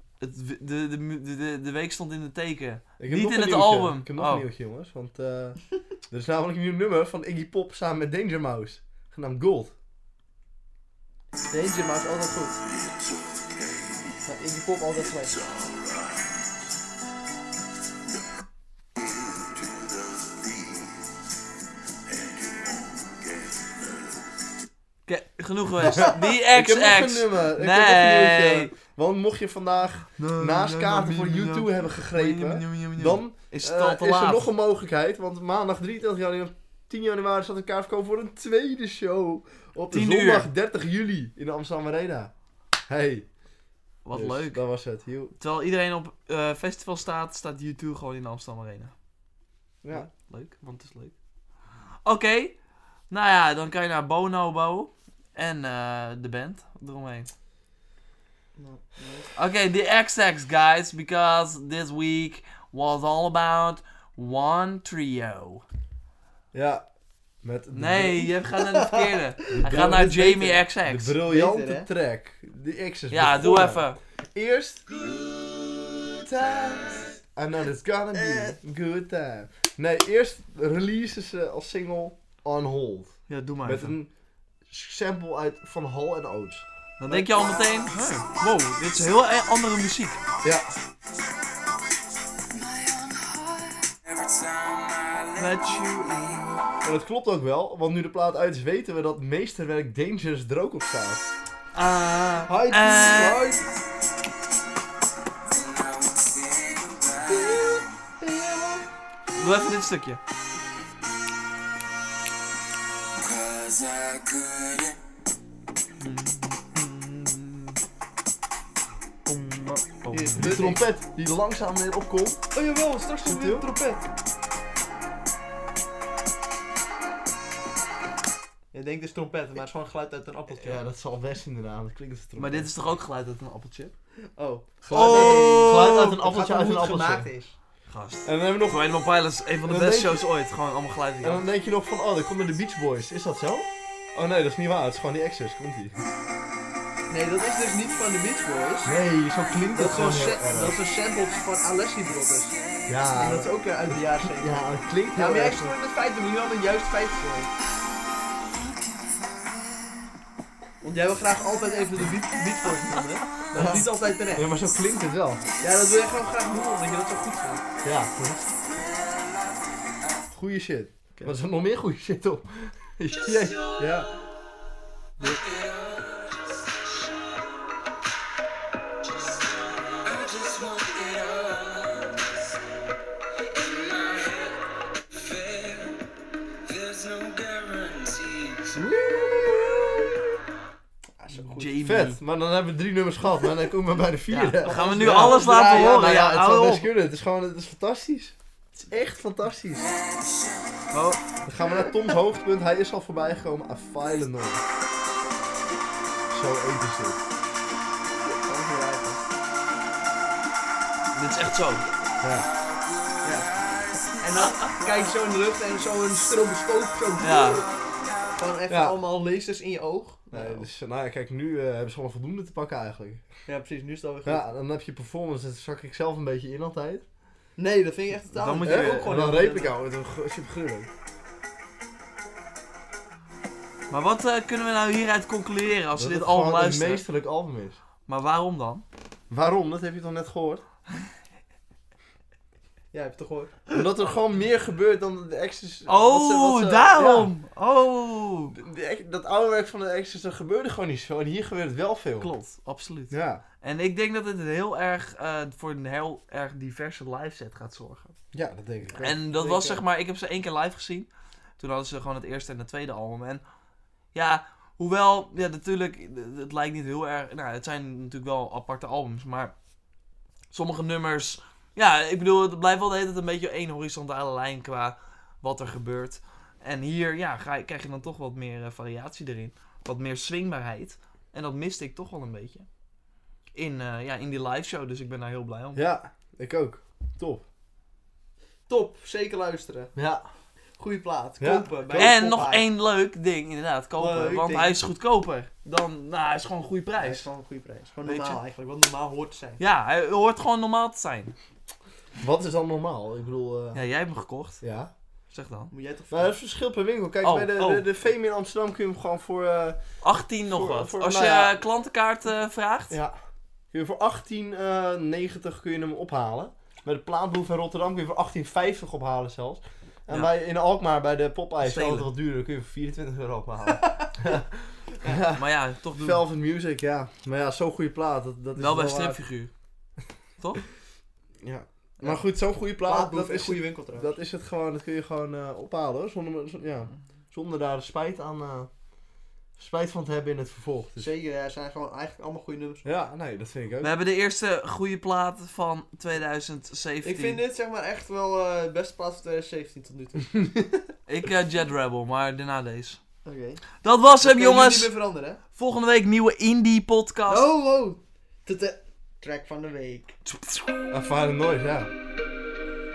Het, w- de, de, mu- de, de, de week stond in het teken. Ik heb Niet nog in een het nieuwtje. album. Ik heb nog Oh. een nieuwtje, jongens. Want eh, er is namelijk een nieuw nummer van Iggy Pop samen met Danger Mouse. Genaamd Gold. Danger Mouse altijd goed. Maar in die pop altijd slecht. Oké, genoeg geweest. Die Ik heb nog een XX. nummer. Ik heb nog een Nee. nieuwtje. Want mocht je vandaag naast kaarten voor YouTube hebben gegrepen, dan is het eh, al te is er laat. nog een mogelijkheid. Want maandag 23 januari, 10 januari staat een kaartverkoop voor een tweede show. Op 10 uur. zondag 30 juli in de Amsterdam Arena. Hey. Wat Dus leuk. Dat was het. Joe. Terwijl iedereen op eh, festival staat, staat YouTube gewoon in de Amsterdam Arena. Ja. Leuk, want het is leuk. Oké, nou ja, dan kan je naar Bono bouwen. En eh, de band eromheen. Nou, nee. Okay, the XX guys, because this week was all about one trio. Ja. Met de Nee, je gaat naar de verkeerde. Hij bril gaat naar is Jamie beter. De XX. briljante Beter, hè? track. De X is Ja, doe begonnen. even. Eerst. Times. I know it's gonna be a good time. Nee, eerst releasen ze als single On Hold. Ja, doe maar Met even. een sample uit Van Hal en Oates. Dan denk je al meteen, huh, wow, dit is heel e- andere muziek. Ja. Let you in. En dat klopt ook wel, want nu de plaat uit is weten we dat meesterwerk Dangerous er ook op staat. Ah, Hi, eh, hi. doe even dit stukje. oh, Hier, De trompet die langzaam weer opkomt. Oh jawel, straks komt weer een trompet. Je denkt het is trompet, maar het is gewoon geluid uit een appeltje. Ja, dat zal best inderdaad. Dat klinkt als een Maar trompet. dit is toch ook geluid uit een appelchip? Oh. Geluid uit een- geluid uit een Het gaat appeltje om uit een hoe het gemaakt appeltje. is. Gast. En dan hebben we nog Rainbow Pilots, een van de Dan beste denk je- shows ooit. Gewoon allemaal geluid. En dan denk je nog van, oh, daar komen de Beach Boys. Is dat zo? Oh nee, dat is niet waar. Het is gewoon die Exes. Komt ie. Nee, dat is dus niet van de Beach Boys. Nee, zo klinkt Dat is gewoon heel sa- erg. dat is een sample van Alessi Brothers. Ja, En dat is ook weer uit de jaren 70. ja, het klinkt Ja, heel maar jij erg. stoort met 50 miljoen hadden juist 50 miljoen. Want jij wil graag altijd even de beat, beat voor je noemen, hè? Dat is niet altijd terecht. Ja, maar zo klinkt het wel. Ja, dat wil jij gewoon graag doen, omdat je dat zo goed vindt. Ja, klopt. Goeie shit. Maar er zat nog meer goede shit op. Jee. Ja. I just want it all. In my head, fair, there's no guarantees. Ja, zo goed. Jamie. Vet, maar dan hebben we drie nummers gehad, maar dan komen we bij de Ah, Ja, vierde. dan gaan we nu Ja, alles ja, laten ja, horen. nou Ja, ja, het zou hou best op. kunnen. Het is gewoon, het is fantastisch. Het is echt fantastisch. Oh. Dan gaan we naar Toms hoogtepunt. Hij is al voorbij gekomen. A file nog. Zo eet is dit. Dit is echt zo. Ja. En dan kijk je zo in de lucht en zo een stroboscoop. Zo Ja. Gewoon echt Ja. allemaal lasers in je oog. Nee, Nou, dus, nou ja, kijk, nu eh, hebben ze gewoon voldoende te pakken eigenlijk. Ja, precies. Nu is het alweer goed. Ja, dan heb je performance. Daar zak ik zelf een beetje in altijd. Nee, dat vind ik echt totaal Dan moet niet. je- Dat is ook En gewoon dan heel replica. Het is supergruwelijk. Maar wat eh, kunnen we nou hieruit concluderen als Dat we dit het album gewoon een luisteren? meesterlijk album is. Maar waarom dan? Waarom? Dat heb je toch net gehoord? Ja, heb je toch gehoord? Omdat er gewoon meer gebeurt dan de exes. Oh, wat ze- wat ze- daarom! Oh! ja. De- de ex- dat oude werk van de exes, dat gebeurde gewoon niet zo. En hier gebeurt het wel veel. Klopt, absoluut. Ja, En ik denk dat het heel erg eh, voor een heel erg diverse live set gaat zorgen. ja dat denk ik. ook. En dat ik was ook. zeg maar, ik heb ze één keer live gezien. Toen hadden ze gewoon het eerste en het tweede album. En ja, hoewel, ja natuurlijk, eh, het lijkt niet heel erg. Nou, het zijn natuurlijk wel aparte albums, maar sommige nummers. Ja, ik bedoel, het blijft wel de hele tijd een beetje één horizontale lijn qua wat er gebeurt. En hier, ja, ga, je- krijg je dan toch wat meer eh, variatie erin. Wat meer swingbaarheid. En dat miste ik toch wel een beetje. In, eh, ja, in die live show, dus ik ben daar heel blij om. Ja, ik ook. Top. Top, zeker luisteren. Ja. Goeie plaat. Ja. Kopen. bij de En Popeye. nog één leuk ding, inderdaad, kopen. Leuk want ding. hij is goedkoper. Dan, nou, hij is gewoon een goede Ja, is prijs. gewoon een goede prijs. Gewoon Weet je? normaal eigenlijk. Wat normaal hoort te zijn. Ja, hij hoort gewoon normaal te zijn. Wat is dan normaal? Ik bedoel, eh, Ja, jij hebt hem gekocht. ja. Zeg dan. Moet jij toch Maar het verschil per winkel. Kijk, Oh, bij de, oh. de, de Fame in Amsterdam kun je hem gewoon voor, eh 18 nog Voor- wat. voor- Als je nou ja. eh, klantenkaart eh, vraagt. ja, kun je voor 18,90 kun je hem ophalen. Bij de plaatboef in Rotterdam kun je voor 18,50 ophalen zelfs. En Ja. bij, in Alkmaar bij de Popeye is het Stelen. altijd wat duurder. Dan kun je voor 24 euro ophalen. Maar ja, toch doen. Velvet Music, ja. Maar ja, zo'n goede plaat. Dat, dat is Wel bij waard. stripfiguur. Ja. Maar goed, zo'n goede plaat, plaat dat, een is, goede winkel trouwens. dat is het gewoon. Dat kun je gewoon eh, ophalen hoor. Zonder, z- ja, zonder daar spijt aan eh, spijt van te hebben in het vervolg. Dus, Zeker, ja, zijn gewoon eigenlijk allemaal goede nummers. ja, nee, dat vind ik We ook. hebben de eerste goede plaat van 2017. Ik vind dit zeg maar echt wel eh, de beste plaat van 2017 tot nu toe. Oké. Ik eh, Jet Rebel, maar daarna deze. Okay. Dat was hem, niet jongens. meer veranderen, hè? Volgende week nieuwe indie podcast. Oh, wow. Tot de track van de week. Ervaren nooit, ja.